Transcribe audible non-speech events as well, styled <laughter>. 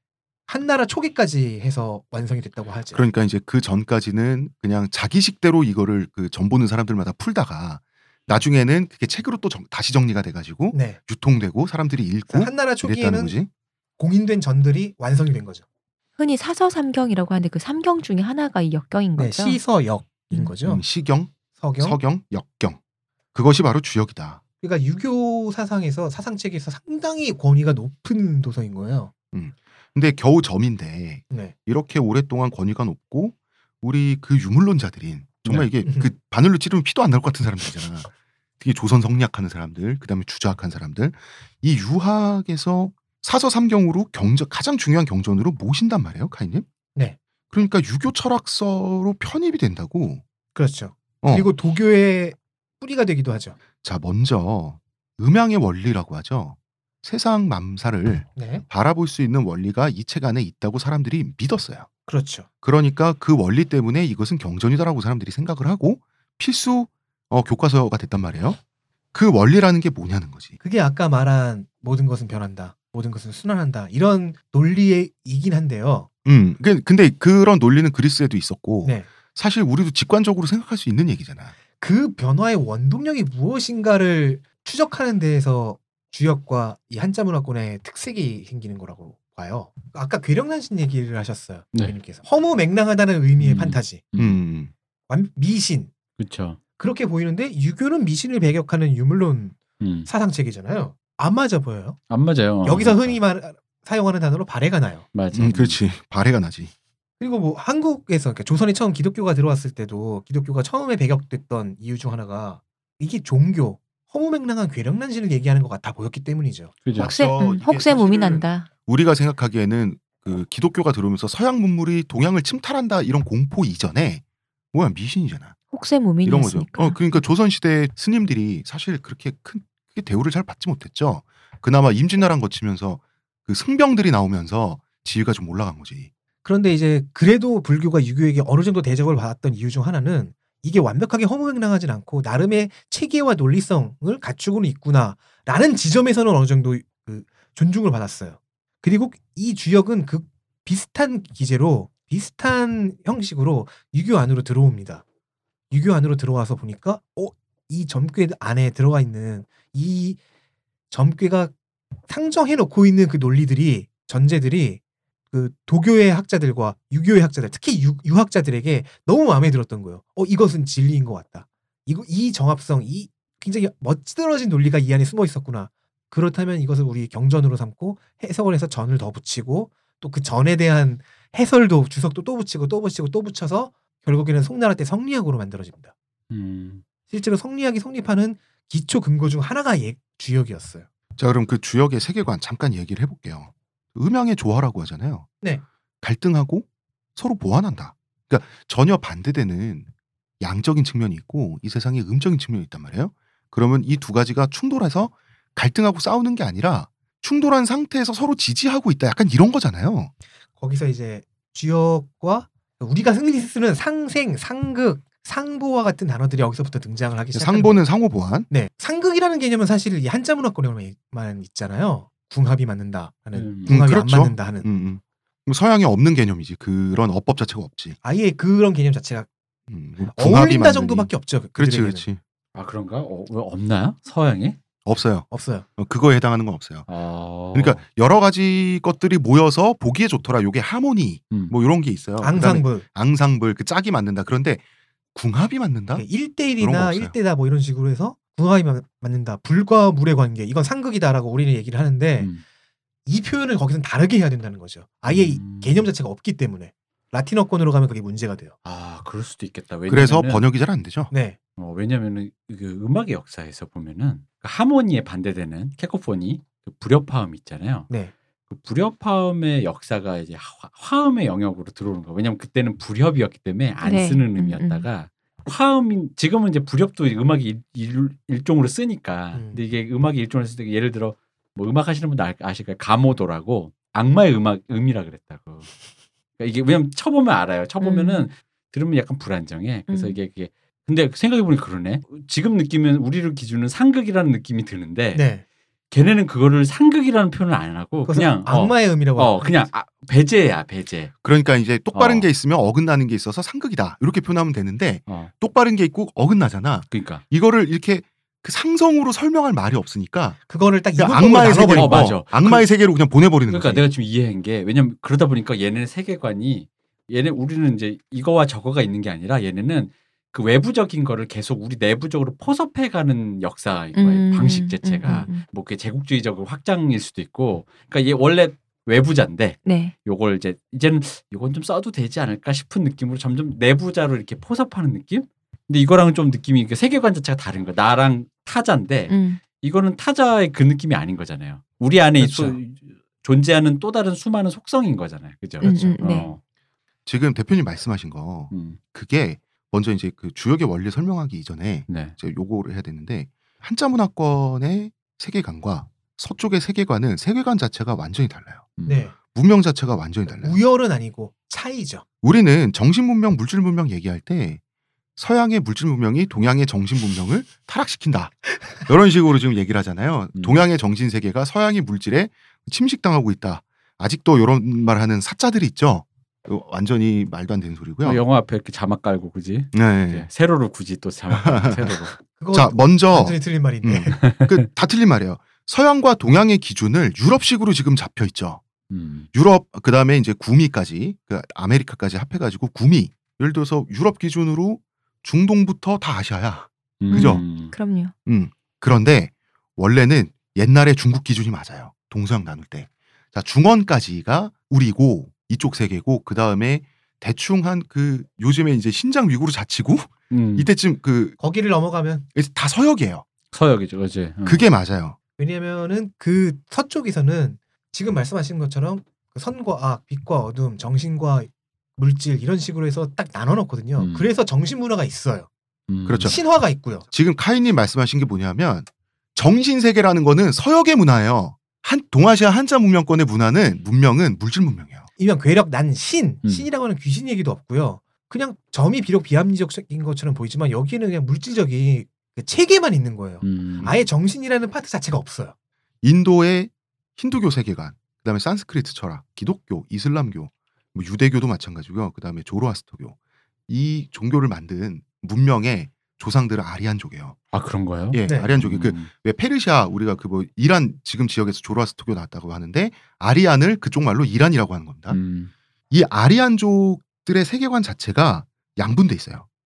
한나라 초기까지 해서 완성이 됐다고 하죠. 그러니까 이제 그 전까지는 그냥 자기식대로 이거를 그 전보는 사람들마다 풀다가 나중에는 그게 책으로 또 정- 다시 정리가 돼가지고 네. 유통되고 사람들이 읽고 한나라 이랬다는 초기에는 어? 거지. 음, 공인된 전들이 완성이 된 거죠. 흔히 사서 삼경이라고 하는데 그 삼경 중에 하나가 이 역경인 네, 거죠. 시서역인 음, 거죠. 음, 시경, 서경. 서경, 역경. 그것이 바로 주역이다. 그러니까 유교 사상에서 사상체계에서 상당히 권위가 높은 도서인 거예요. 근데 겨우 점인데 네. 이렇게 오랫동안 권위가 높고 우리 그 유물론자들인 정말 이게 네. 그 바늘로 찌르면 피도 안 날 것 같은 사람들이잖아. 특히 조선 성리학하는 사람들, 그다음에 주자학한 사람들 이 유학에서 사서 삼경으로 경전 가장 중요한 경전으로 모신단 말이에요, 카이님. 네. 그러니까 유교 철학서로 편입이 된다고. 그렇죠. 어. 그리고 도교의 뿌리가 되기도 하죠. 자 먼저 음양의 원리라고 하죠. 세상 맘사를 네. 바라볼 수 있는 원리가 이 책 안에 있다고 사람들이 믿었어요. 그렇죠. 그러니까 그 원리 때문에 이것은 경전이다라고 사람들이 생각을 하고 필수 어, 교과서가 됐단 말이에요. 그 원리라는 게 뭐냐는 거지. 그게 아까 말한 모든 것은 변한다. 모든 것은 순환한다. 이런 논리이긴 한데요. 음, 그- 근데 그런 논리는 그리스에도 있었고 네. 사실 우리도 직관적으로 생각할 수 있는 얘기잖아. 그 변화의 원동력이 무엇인가를 추적하는 데에서 주역과 이 한자 문화권의 특색이 생기는 거라고 봐요. 아까 괴력난신 얘기를 하셨어요. 네. 님께서 허무 맹랑하다는 의미의 음. 판타지, 음, 완- 미신 그렇죠. 그렇게 보이는데 유교는 미신을 배격하는 유물론 음. 사상 체계잖아요. 안 맞아 보여요. 안 맞아요. 여기서 흔히 말 사용하는 단어로 발해가 나요. 맞아. 음, 그렇지. 발해가 나지. 그리고 뭐 한국에서 그러니까 조선에 처음 기독교가 들어왔을 때도 기독교가 처음에 배격됐던 이유 중 하나가 이게 종교 허무맹랑한 괴력난신을 얘기하는 것 같아 보였기 때문이죠. 그죠. 혹세, 그래서 음, 이게 혹세 몸이 사실은- 난다. 우리가 생각하기에는 그 기독교가 들어오면서 서양 문물이 동양을 침탈한다 이런 공포 이전에 뭐야 미신이잖아. 혹세 이런 거죠. 몸이니까. 어, 그러니까 조선 시대 스님들이 사실 그렇게 큰 크게 대우를 잘 받지 못했죠. 그나마 임진왜란 거치면서 그 승병들이 나오면서 지위가 좀 올라간 거지. 그런데 이제 그래도 불교가 유교에게 어느 정도 대접을 받았던 이유 중 하나는 이게 완벽하게 허무맹랑하진 않고 나름의 체계와 논리성을 갖추고는 있구나라는 지점에서는 어느 정도 그 존중을 받았어요. 그리고 이 주역은 그 비슷한 기제로 비슷한 형식으로 유교 안으로 들어옵니다. 유교 안으로 들어와서 보니까 어 이 점괘 안에 들어가 있는 이 점괘가 상정해 놓고 있는 그 논리들이 전제들이 그 도교의 학자들과 유교의 학자들 특히 유, 유학자들에게 너무 마음에 들었던 거예요. 어 이것은 진리인 것 같다. 이거 이 정합성 이 굉장히 멋들어진 논리가 이 안에 숨어 있었구나. 그렇다면 이것을 우리 경전으로 삼고 해석을 해서 전을 더 붙이고 또 그 전에 대한 해설도 주석도 또 붙이고 또 붙이고 또 붙여서 결국에는 송나라 때 성리학으로 만들어집니다. 음. 실제로 성리학이 성립하는 기초 근거 중 하나가 예, 주역이었어요. 자 그럼 그 주역의 세계관 잠깐 얘기를 해볼게요. 음양의 조화라고 하잖아요. 네. 갈등하고 서로 보완한다. 그러니까 전혀 반대되는 양적인 측면이 있고 이 세상에 음적인 측면이 있단 말이에요. 그러면 이 두 가지가 충돌해서 갈등하고 싸우는 게 아니라 충돌한 상태에서 서로 지지하고 있다. 약간 이런 거잖아요. 거기서 이제 주역과 우리가 흔히 쓰는 상생, 상극, 상보와 같은 단어들이 여기서부터 등장을 하기 시작합니다. 상보는 상호 보완. 네, 상극이라는 개념은 사실 이 한자 문화권에만 있잖아요. 궁합이 맞는다 하는, 음. 궁합이 음, 그렇죠. 안 맞는다 하는. 음, 음. 그럼 서양에 없는 개념이지. 그런 어법 자체가 없지. 아예 그런 개념 자체가 음, 궁합이 어울린다 맞느니. 정도밖에 없죠. 그- 그렇지, 그들에게는. 그렇지. 아 그런가? 어, 왜 없나요? 서양에? 없어요. 없어요. 어, 그거에 해당하는 건 없어요. 아. 그러니까 여러 가지 것들이 모여서 보기에 좋더라. 요게 하모니 음. 뭐 이런 게 있어요. 그다음에 앙상블 앙상블 그 짝이 맞는다. 그런데 궁합이 맞는다. 그런 네. 거 1대1이나 없어요. 1대다 예, 뭐 이런 식으로 해서 궁합이 맞- 맞는다. 불과 물의 관계. 이건 상극이다라고 우리는 얘기를 하는데 음. 이 표현을 거기서는 다르게 해야 된다는 거죠. 아예 이 음. 개념 자체가 없기 때문에 라틴어권으로 가면 그게 문제가 돼요. 아 그럴 수도 있겠다. 그래서 왜냐면은- 번역이 잘 안 되죠. 네. 어, 왜냐면은 그 음악의 역사에서 보면은 그 하모니에 반대되는 캐코포니 그 불협화음 있잖아요. 네. 그 불협화음의 역사가 이제 화, 화음의 영역으로 들어오는 거. 왜냐면 그때는 불협이었기 때문에 안 네. 쓰는 음, 의미였다가 화음인 지금은 이제 불협도 음악이 일, 일, 일종으로 쓰니까. 음. 근데 이게 음악이 일종으로 쓰니까 예를 들어 뭐 음악 하시는 분 알- 아실 거예요. 가모도라고 악마의 음악 음이라 그랬다고. 그러니까 이게 왜냐면 쳐보면 알아요. 쳐보면은 들으면 약간 불안정해. 그래서 음. 이게 그게 근데 생각해보니 그러네. 지금 느끼면 우리를 기준은 상극이라는 느낌이 드는데 네. 걔네는 그거를 상극이라는 표현을 안 하고 그것은 그냥 어, 악마의 의미라고. 어, 그냥 아, 배제야 배제. 그러니까 이제 똑바른 어. 게 있으면 어긋나는 게 있어서 상극이다. 이렇게 표현하면 되는데 어, 똑바른 게 있고 어긋나잖아. 그러니까 이거를 이렇게 그 상성으로 설명할 말이 없으니까 그거를 딱 그냥 이분법으로 그러니까 악마의 나눠버린 세계로 어, 거. 맞아. 악마의 세계로 그냥 보내버리는 그러니까 거지. 내가 지금 이해한 게 왜냐면 그러다 보니까 얘네 세계관이 얘네 우리는 이제 이거와 저거가 있는 게 아니라 얘네는 그 외부적인 거를 계속 우리 내부적으로 포섭해가는 역사인 거예요. 음, 방식 음, 자체가 음, 음, 음. 뭐 그게 제국주의적으로 확장일 수도 있고. 그러니까 얘 원래 외부자인데 네. 요걸 이제 이제는 요건 좀 써도 되지 않을까 싶은 느낌으로 점점 내부자로 이렇게 포섭하는 느낌? 근데 이거랑은 좀 느낌이 그 세계관 자체가 다른 거야. 나랑 타자인데 음. 이거는 타자의 그 느낌이 아닌 거잖아요. 우리 안에 그렇죠. 또 존재하는 또 다른 수많은 속성인 거잖아요. 그죠? 그렇죠. 음, 네. 음, 네. 어, 지금 대표님 말씀하신 거 음, 그게 먼저 이제 그 주역의 원리 설명하기 이전에 네. 이제 요거를 해야 되는데 한자 문화권의 세계관과 서쪽의 세계관은 세계관 자체가 완전히 달라요. 음. 네. 문명 자체가 완전히 달라요. 우열은 아니고 차이죠. 우리는 정신 문명, 물질 문명 얘기할 때 서양의 물질 문명이 동양의 정신 문명을 타락시킨다. 이런 식으로 지금 얘기를 하잖아요. 음. 동양의 정신 세계가 서양의 물질에 침식당하고 있다. 아직도 이런 말하는 사자들이 있죠. 이거 완전히 말도 안 되는 소리고요. 또그 영화 앞에 이렇게 자막 깔고 굳이 네. 세로로 굳이 또 <laughs> 자막 깔고 세로로. 그거 자, 먼저 완전히 틀린 말인데. 음. 그 다 틀린 말이에요. 서양과 동양의 기준을 유럽식으로 지금 잡혀 있죠. 음. 유럽 그다음에 이제 구미까지 그 아메리카까지 합해가지고 구미. 예를 들어서 유럽 기준으로 중동부터 다 아시아야. 그죠? 음. 그럼요. 음. 그런데 원래는 옛날에 중국 기준이 맞아요. 동서양 나눌 때. 자, 중원까지가 우리고 이쪽 세계고 그다음에 대충 한 그 요즘에 이제 신장 위구르 자치구 음. 이때쯤 그 <laughs> 거기를 넘어가면 다 서역이에요. 서역이죠, 그지? 음. 그게 맞아요. 왜냐면은 그 서쪽에서는 지금 말씀하신 것처럼 그 선과 악, 빛과 어둠, 정신과 물질 이런 식으로 해서 딱 나눠 놓거든요. 음. 그래서 정신 문화가 있어요. 음. 그렇죠. 신화가 있고요. 지금 카이님 말씀하신 게 뭐냐면 정신 세계라는 거는 서역의 문화예요. 한 동아시아 한자 문명권의 문화는 문명은 물질 문명이에요. 이면 괴력 난 신, 음. 신이라고 하는 귀신 얘기도 없고요. 그냥 점이 비록 비합리적인 것처럼 보이지만 여기는 그냥 물질적인 그 체계만 있는 거예요. 음. 아예 정신이라는 파트 자체가 없어요. 인도의 힌두교 세계관, 그다음에 산스크리트 철학, 기독교, 이슬람교, 뭐 유대교도 마찬가지고요. 그다음에 조로아스터교 이 종교를 만든 문명의 조상들은 아리안족이에요. 아 그런 거예요? 예, 네. 아리안족이 그 음. 왜 페르시아 우리가 그 뭐 이란 지금 지역에서 조로아스터교 나왔다고 하는데 아리안을 그쪽 말로 이란이라고 하는 겁니다. 음. 이 아리안족들의 세계관 자체가 양분돼 있어요.